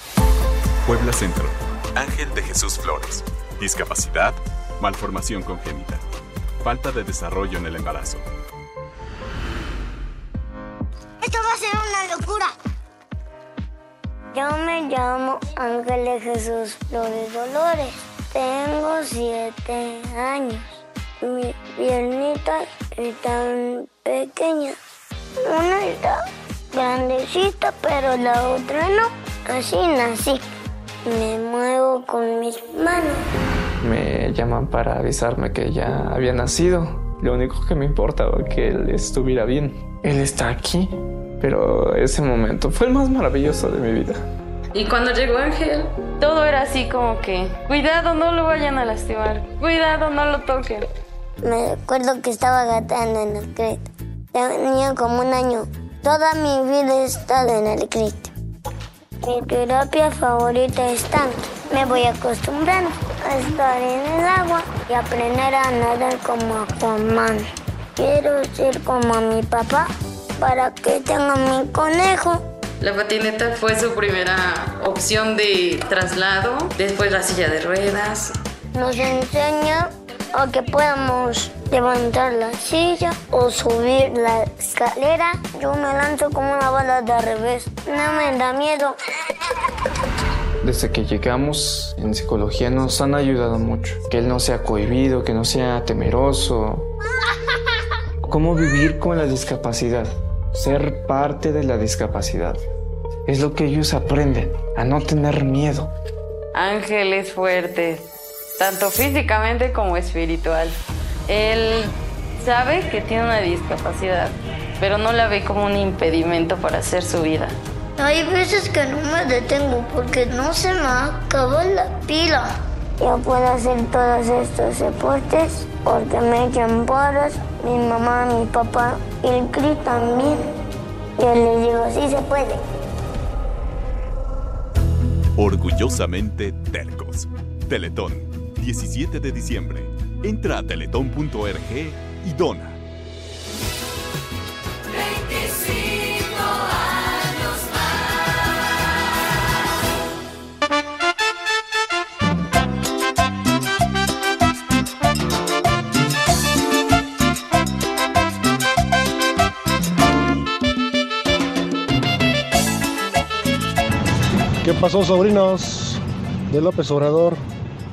Puebla Centro. Ángel de Jesús Flores. Discapacidad, malformación congénita. Falta de desarrollo en el embarazo. Esto va a ser una locura. Yo me llamo Ángeles Jesús Flores Dolores. Tengo siete años. mis piernitas están pequeñas. Una está grandecita, pero la otra no. Así nací. Me muevo con mis manos. Me llaman para avisarme que ya había nacido. Lo único que me importaba que él estuviera bien. Él está aquí, pero ese momento fue el más maravilloso de mi vida. Y cuando llegó Ángel, todo era así como que, cuidado, no lo vayan a lastimar, cuidado, no lo toquen. Me acuerdo que estaba gatando en el crédito. Tenía como un año. Toda mi vida he estado en el crédito. Mi terapia favorita es tanque. Me voy acostumbrando a estar en el agua y aprender a nadar como Aquaman. Quiero ser como mi papá para que tenga mi conejo. La patineta fue su primera opción de traslado, después la silla de ruedas. Nos enseña a que podamos levantar la silla o subir la escalera. Yo me lanzo como una bala de revés. No me da miedo. Desde que llegamos en psicología nos han ayudado mucho. Que él no sea cohibido, que no sea temeroso. Cómo vivir con la discapacidad, ser parte de la discapacidad. Es lo que ellos aprenden, a no tener miedo. Ángel es fuerte, tanto físicamente como espiritual. Él sabe que tiene una discapacidad, pero no la ve como un impedimento para hacer su vida. Hay veces que no me detengo porque no se me acaba la pila. Yo puedo hacer todos estos deportes porque me echan porras, mi mamá, mi papá y el CRI también. Yo les digo, sí se puede. Orgullosamente tercos. Teletón, 17 de diciembre. Entra a teletón.org y dona. 25 años ¿Qué pasó, sobrinos de López Obrador?